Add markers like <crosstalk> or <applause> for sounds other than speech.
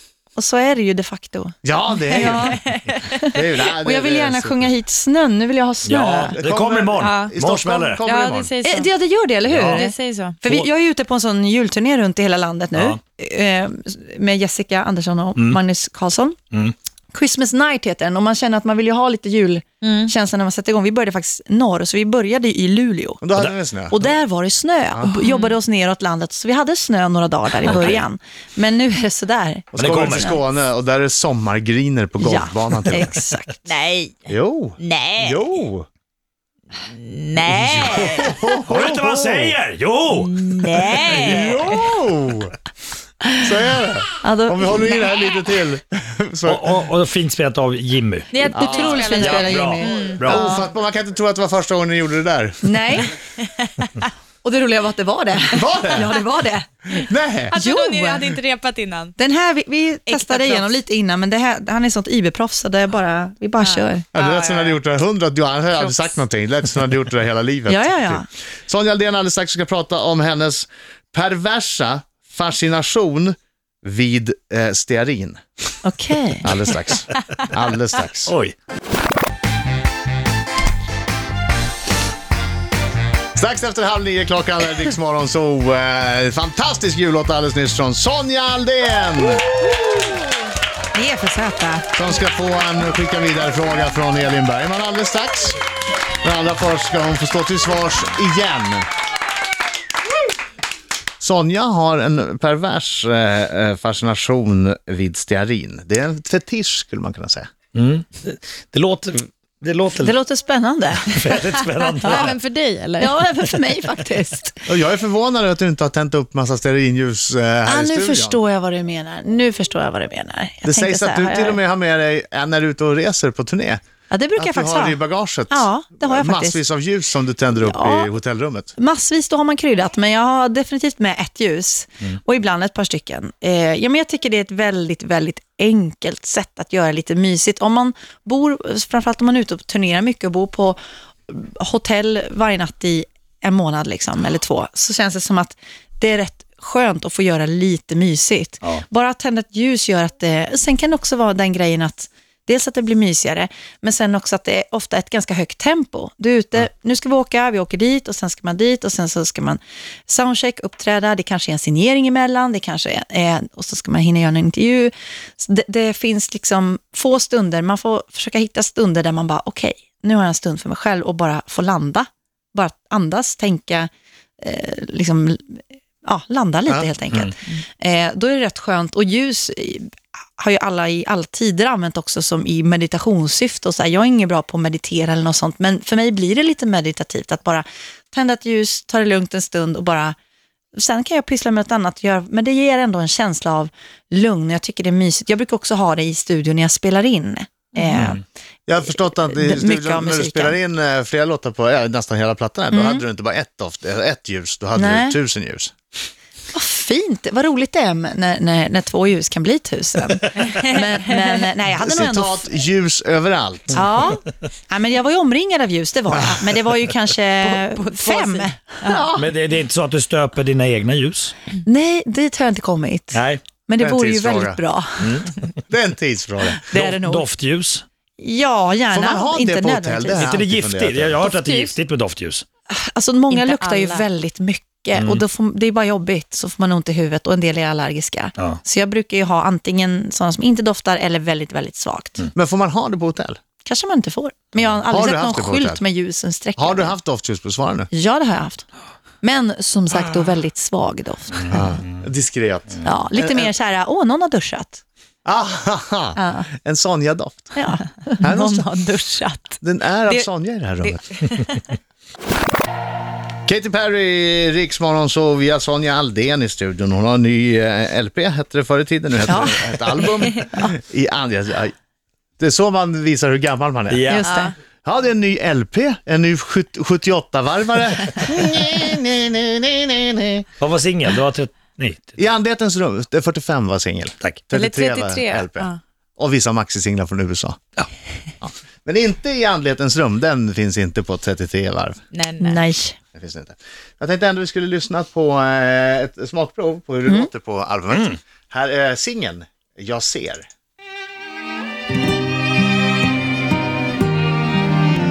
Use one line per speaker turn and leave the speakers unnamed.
och så är det ju de facto.
Ja, det är ju
Ja.
det. Är ju det.
Och jag vill gärna sjunga hit snön, nu vill jag ha snö.
Ja, det kommer imorgon.
I
Imorgon
Stockholm
smäller
kommer
det.
det
Ja,
imorgon.
det säger
Eh,
så.
Ja, det gör det, eller hur?
Det säger så.
För vi, jag är ute på en sån julturné runt i hela landet nu eh, med Jessica Andersson och Magnus Karlsson. Christmas Night heter den och man känner att man vill ju ha lite julkänsla när man sätter igång. Vi började faktiskt norr, så vi började i Luleå.
Då hade vi snö.
Och där var det snö och b- jobbade oss neråt landet, så vi hade snö några dagar där i början. Men nu är det sådär.
Och så
Men det
kommer vi till
kommer.
Skåne och där är sommargriner på golfbanan.
Ja,
till
<laughs>
och med.
exakt.
Nej,
Jo.
nej,
Jo. <laughs>
nej,
Hör du inte vad han säger? Jo!
nej.
Jo! Så är det.
Ja, då,
Om vi håller i det här lite till. Så.
Och, och, och fint spelat av Jimmy.
Det är
Otroligt fint spelat Jimmy.
Bra.
Oh, Ofattbart, man kan inte tro att det var första gången ni gjorde det där.
Nej. <laughs> Och det roliga var att det var det.
Var det?
<laughs> Ja, det var det.
Nej.
Jag trodde Alltså, ni
Jo.
hade inte repat innan.
Den här, vi, vi testade
proffs.
igenom lite innan, men det här, han är sånt IB-proffs, så det är bara, vi bara kör.
Ja, det lät som att du hade gjort det hundra, du hade aldrig sagt någonting. Det lät som att du hade gjort det hela livet. Typ.
Ja, ja, ja.
Sonja Aldén alldeles strax ska prata om hennes perversa fascination vid eh, stearin.
Okej.
Alldeles strax. Alldeles strax.
Oj.
Strax efter halv nio klockan är Rix Morgon så eh, fantastisk jullåt alldeles nyss från Sonja Aldén
Ni är för söta.
som ska få en skicka vidare fråga från Elin Bergman alldeles strax. Men allra först ska hon få stå till svars igen. Sonja har en pervers eh, eh, fascination vid stearin. Det är en fetisch skulle man kunna säga.
Det låter, det låter
Det låter spännande.
väldigt spännande.
Även för dig eller?
Ja, även för mig faktiskt.
Och jag är förvånad över att du inte har tänt upp massa stearinljus eh, <laughs> här
Ah,
i
nu
studion.
förstår jag vad du menar. Nu förstår jag vad du menar. Jag
Det
tänkte
sägs
så
att
här, har
du
jag-
till och med har med dig en när du är ute och reser på turné.
Ja, det brukar jag
Att du
faktiskt
har
ha.
i bagaget.
Ja, det har jag
Massvis
faktiskt.
av ljus som du tänder upp
Ja.
i hotellrummet.
Massvis, då har man kryddat, men jag har definitivt med ett ljus
Mm.
och ibland ett par stycken. Eh, ja, men jag tycker det är ett väldigt, väldigt enkelt sätt att göra lite mysigt. Om man bor, framförallt om man är ute och turnerar mycket och bor på hotell varje natt i en månad liksom, eller två, så känns det som att det är rätt skönt att få göra lite mysigt. Bara att tända ett ljus gör att det, sen kan det också vara den grejen att Dels att det blir mysigare, men sen också att det är ofta ett ganska högt tempo. Du är ute, nu ska vi åka, vi åker dit och sen ska man dit och sen så ska man soundcheck, uppträda, det kanske är en signering emellan, det kanske är, och så ska man hinna göra en intervju. Så det, det finns liksom få stunder, man får försöka hitta stunder där man bara, okej, nu har jag en stund för mig själv och bara få landa, bara andas, tänka, eh, liksom, ja, landa lite
Ja.
helt enkelt. Eh, då är det rätt skönt, och ljus eh, har ju alla i alla tider använt också som i meditationssyfte. Och så här, jag är ingen bra på att meditera eller något sånt, men för mig blir det lite meditativt att bara tända ett ljus, ta det lugnt en stund och bara Sen kan jag pyssla med något annat, och göra- men det ger ändå en känsla av lugn. Jag tycker det är mysigt. Jag brukar också ha det i studion när jag spelar in. Eh,
Jag har förstått att i
Mycket
studion,
av
när du
musiken. Mm.
spelar in eh, flera låtar på ja, nästan hela plattan, här, då hade du inte bara ett, doft, eh, ett ljus, då hade
Nej.
du tusen ljus.
Vad fint, vad roligt det är med- när, när, när två ljus kan bli
<laughs>
tusen. men, men nej, jag hade nog ändå...
Citat, ljus överallt.
Ja. ja, men jag var ju omringad av ljus, det var jag. Men det var ju
<laughs>
kanske fem.
sidor.
Ja.
Men det, det är inte så att du stöper dina egna ljus?
Nej, dit har jag inte kommit.
Nej.
Men det
Det är en
vore ju
tidsfråga.
väldigt bra.
Det är en tidsfråga.
Det är det nog.
Doftljus?
Ja, gärna.
Får man ha det
inte
på hotell?
nödvändigtvis.
Det här-
inte det
alltid funderat
giftigt?
över.
Jag, jag har hört att det är
Doftljus?
giftigt med doftljus.
Alltså, många
Inte
luktar ju
alla.
väldigt mycket
Mm.
och då får, det är bara jobbigt. Så får man ont i huvudet och en del är allergiska.
Ja.
Så jag brukar ju ha antingen sådana som inte doftar eller väldigt, väldigt svagt.
Men får man ha det på hotell?
Kanske man inte får. Men jag har aldrig
Mm. Har du haft
sett
det
någon
på hotell?
skylt med ljusen streckade.
Har du haft doftljus på svararna?
Ja, det har jag haft. Men som sagt då väldigt svag doft.
Diskret.
Ja, lite mer så här, åh, någon har duschat.
Ahaha,
Ja.
Ah, en Sonja-doft.
Ja. <laughs>
Här måste-
har duschat.
Den är av
Det-
Sonja i det här rummet. <laughs> Katy Perry, Riksmorgon, så via Sonja Aldén i studion. Hon har en ny eh, LP, hette det förr i tiden, nu heter
Ja.
det ett album. I andra, aj. det är så man visar hur gammal man är.
Ja.
Just det.
Ja, det är en ny LP, en ny 78-varvare. <laughs>
Vad var singel? Du var 30... Nej,
I andetens rum, det är 45 var singel.
tack.
33,
Eller 33,
var LP.
ja.
Och vissa maxisinglar från USA. Ja. Men inte i andlighetens rum, den finns inte på 33 varv.
Nej, nej.
Nej.
Det finns det inte. Jag tänkte ändå vi skulle lyssna på eh, ett smakprov på hur
Mm.
det låter på albumet. Här är singeln Jag ser.